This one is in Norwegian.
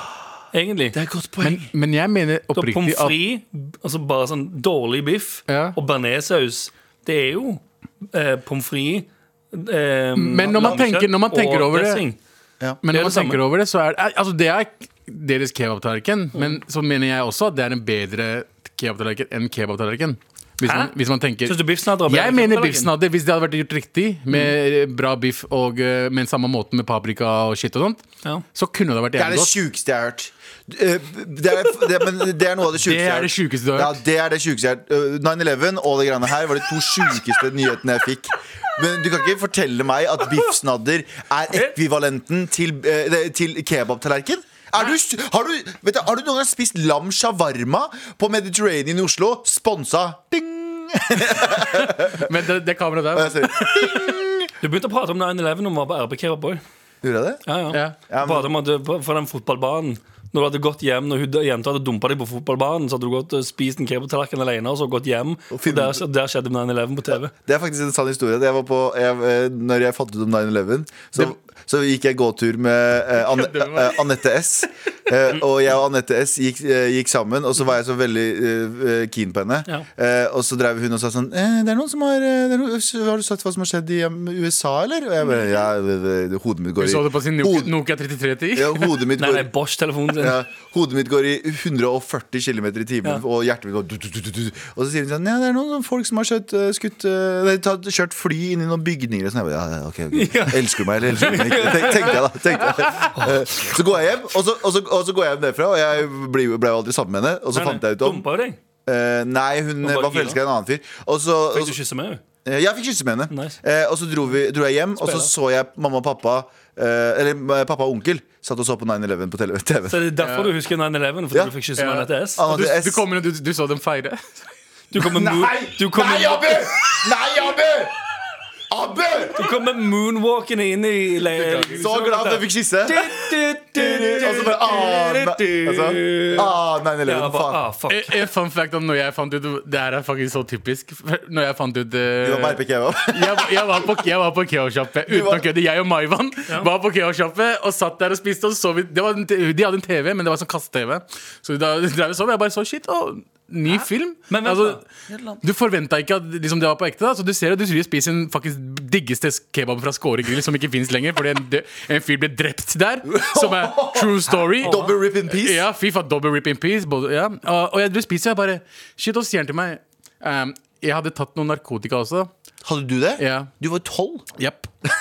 Egentlig. er et godt Men, men jeg mener Så Pommes oppriktig at frites, altså bare sånn dårlig biff, Ja. og bearnéssaus, det er jo eh, pommes frites eh, Men når man lammekjøtt tenker- når man tenker og over det- dressing. Men Det er når man det samme. tenker over det, så er eh, Altså, det er deres kebabtallerken, men så mener jeg også at det er en bedre kebabtallerken enn kebabtallerken. Hvis, Hæ? man- hvis man tenker Synes du biffsnadder er bedre Jeg enn mener kebabtallerken? Mm. biffsnadder, hvis det hadde vært gjort riktig, med eh, bra biff og eh, med samme måten med paprika og shit og sånt, Ja. så kunne det vært Det er jævlig det godt. sjukeste jeg har hørt. Eh, Det er, det, men det er noe av det sjukeste Det er det sjukeste du har hørt. Ja, det er det sjukeste jeg har hørt. Eh, 9-11 og det greiene her var de to sjukeste nyhetene jeg fikk. Men du kan ikke fortelle meg at biffsnadder er ekvivalenten til, eh, det- til kebabtallerken? Er du, s- har, du, vet du, har du noen gang spist lam shawarma på Mediterranean i Oslo? Sponsa! Ding! Men det, det kameraet der Eh, sorry. Du begynte å prate om 9-11 når vi var på RB Kebab òg. Gjorde jeg det? Ja, ja. Ja. Ja, men- Prate om at du- på- fra den fotballbanen. Når du hadde gått hjem Når hun- jenta hadde dumpa deg på fotballbanen, så hadde du gått og spist en kebabtallerken alene og så gått hjem. Og filmet der, der skjedde 9-11 på TV. Det er faktisk en sann historie. Jeg var på, jeg, eh, når jeg fant ut om 9-11, så, så gikk jeg gåtur med eh, Anne- Kødder du med meg? eh, Anette S. Eh, og jeg og Anette S gikk, eh, gikk sammen, og så var jeg så veldig eh, keen på henne. Ja. Eh, og så drev hun og sa sånn eh, det er noen som har, eh, det er noen, Har du sett hva som har skjedd i um, USA, eller? Og jeg bare Ja, eh, eh, hodet mitt Du går i så det på sin Nokia, Hod- Nokia 3310. ja, hodet mitt Nei, går nei, Bosch-telefonen sin. ja, hodet mitt går i 140 km i timen, og hjertet mitt går du, du, du, du, du. Og så sier de sånn Ja, det er noen sånne folk som har kjørt, eh, skutt, eh, nei, tatt, kjørt fly inn i noen bygninger. Og sånn, jeg bare, ja, ja, ok, ok. Ja. Elsker du meg, eller elsker du meg ikke? Tenk, tenkte jeg, da. Tenkte jeg. Eh, Så går jeg hjem, og så, og så, og så går jeg hjem derfra. Og jeg ble, jo- ble jo aldri sammen med henne. Og så Nei, fant jeg ut om Dumpa jo deg. eh, Nei, hun bare var gira. forelska i en annen fyr. Og så, Fikk og du så kysse med henne? Eh, Jeg fikk kysse med henne. Nice. Eh, og så dro, vi, dro jeg hjem, og så Spennende. så jeg mamma og pappa eh, Eller eh, pappa og onkel satt og så på 9-11 på tele- TV. Så det er derfor du husker 9-11? Fordi Ja. Ah. du fikk kysse Ja. med Anette S? Anna Du, til S. du, kommer, og du, du så dem feire. Du kommer moon, du kommer, Nei, Abu! Nei, Abu! Abu! du kommer moonwalkende inn i le- Så glad for at jeg fikk kysse. Du, du, du, du, Og så bare ah, du, nei, du. altså, ah, 9-11, Ja, bare, faen. ah, fuck. En en Eh, fun fact om når jeg fant ut Det her er faktisk så typisk. Når jeg fant ut eh, Du var på RPK også. jeg, jeg var på, jeg var på kebabsjappe uten var- å kødde. Jeg og Maivan var på kebabsjappe og satt der og spiste. Og så vi, det var, en te- de hadde en TV, men det var sånn kaste-TV. Så da drev vi sånn. Jeg bare så shit. Og ny film. Men vent altså, du forventa ikke at liksom, det var på ekte, da. Så du ser det. Du tror de spiser en faktisk diggeste kebab fra Skåre grill som ikke fins lenger, fordi en, dø- en fyr ble drept der. Som er true story. Double rip in peace. Ja, fy faen, double rip in peace både, ja. Og, og jeg ble spist, og jeg bare Shit, og så sier han til meg ehm, Jeg hadde tatt noe narkotika også Hadde du det? Ja. Du var tolv? Jepp